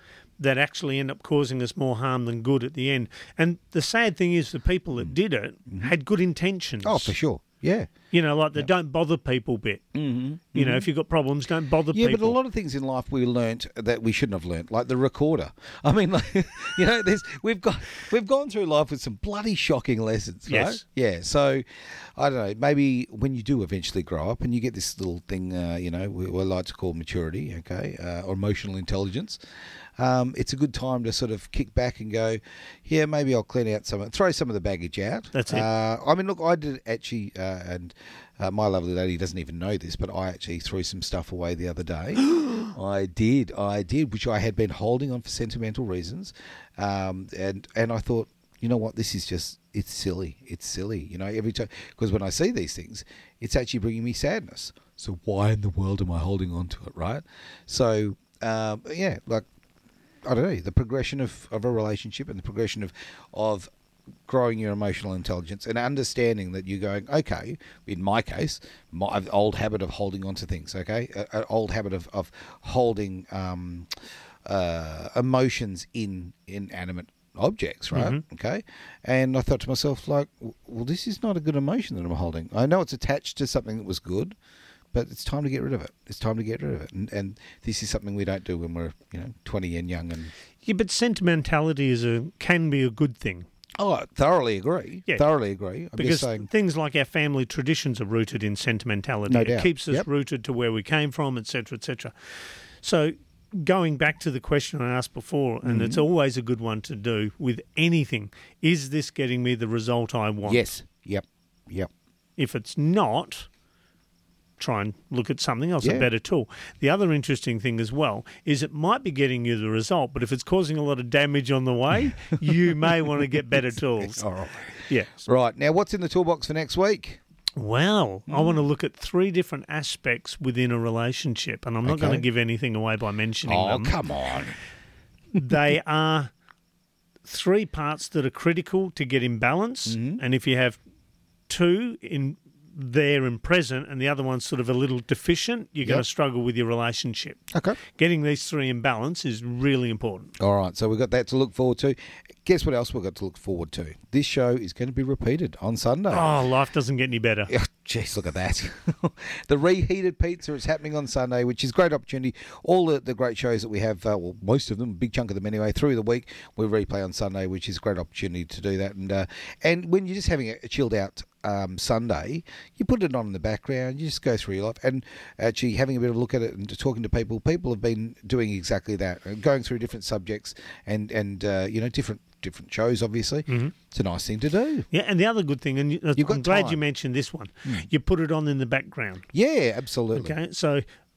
that actually end up causing us more harm than good at the end. And the sad thing is, the people that did it had good intentions. Mm. Mm-hmm. Oh, for sure. Yeah. You know, like the don't bother people bit. Mm-hmm. You know, if you've got problems, don't bother Yeah, people. but a lot of things in life we learnt that we shouldn't have learnt, like the recorder. I mean, like, you know, there's we've got we've gone through life with some bloody shocking lessons, right? Yes. Yeah. So I don't know. Maybe when you do eventually grow up and you get this little thing, uh, you know, we, we like to call maturity, okay, uh, or emotional intelligence. Um, it's a good time to sort of kick back and go, yeah, maybe I'll clean out some, throw some of the baggage out. That's it. Uh, I mean, look, I did actually, uh, and uh, my lovely lady doesn't even know this, but I actually threw some stuff away the other day. I did, I did, which I had been holding on for sentimental reasons, um, and and I thought, you know what, this is just it's silly, it's silly, you know. Every time, because when I see these things, it's actually bringing me sadness. So why in the world am I holding on to it, right? So um, yeah, like I don't know, the progression of, of a relationship and the progression of of growing your emotional intelligence and understanding that you're going, okay, in my case, my old habit of holding on to things, okay, A- an old habit of, of holding um, uh, emotions in inanimate objects, right? Okay. And I thought to myself, like, w- well, this is not a good emotion that I'm holding. I know it's attached to something that was good. But it's time to get rid of it. It's time to get rid of it, and, and this is something we don't do when we're, you know, twenty and young. And yeah, but sentimentality is a can be a good thing oh, I thoroughly agree. Yeah. Thoroughly agree. I'm because just saying. things like our family traditions are rooted in sentimentality. No it doubt. keeps us Yep. rooted to where we came from, etc., etc. So, going back to the question I asked before, Mm-hmm. and it's always a good one to do with anything: is this getting me the result I want? Yes. Yep. Yep. If it's not, try and look at something else, Yeah. a better tool. The other interesting thing as well is it might be getting you the result, but if it's causing a lot of damage on the way, you may want to get better tools. All right. Yeah. Right now, what's in the toolbox for next week? Well, I Mm. want to look at three different aspects within a relationship, and I'm not going to Okay. give anything away by mentioning Oh, them. come on. they are three parts that are critical to get in balance, Mm-hmm. and if you have two in there and present, and the other one's sort of a little deficient, you're going Yep. to struggle with your relationship. Okay. Getting these three in balance is really important. All right, so we've got that to look forward to. Guess what else we've got to look forward to? This show is going to be repeated on Sunday. Oh, life doesn't get any better. Oh, Jeez, look at that. the reheated pizza is happening on Sunday, which is a great opportunity. All the, the great shows that we have, uh, well, most of them, a big chunk of them anyway, through the week, we replay on Sunday, which is a great opportunity to do that. And uh, and when you're just having a, a chilled out um, Sunday, you put it on in the background, you just go through your life. And actually having a bit of a look at it and talking to people, people have been doing exactly that, uh, going through different subjects and, and uh, you know, different different shows, obviously. Mm-hmm. It's a nice thing to do. Yeah, and the other good thing, and you- I'm got glad you time. Hmm. mentioned this one, you put it on in the background. Yeah, absolutely. Okay, so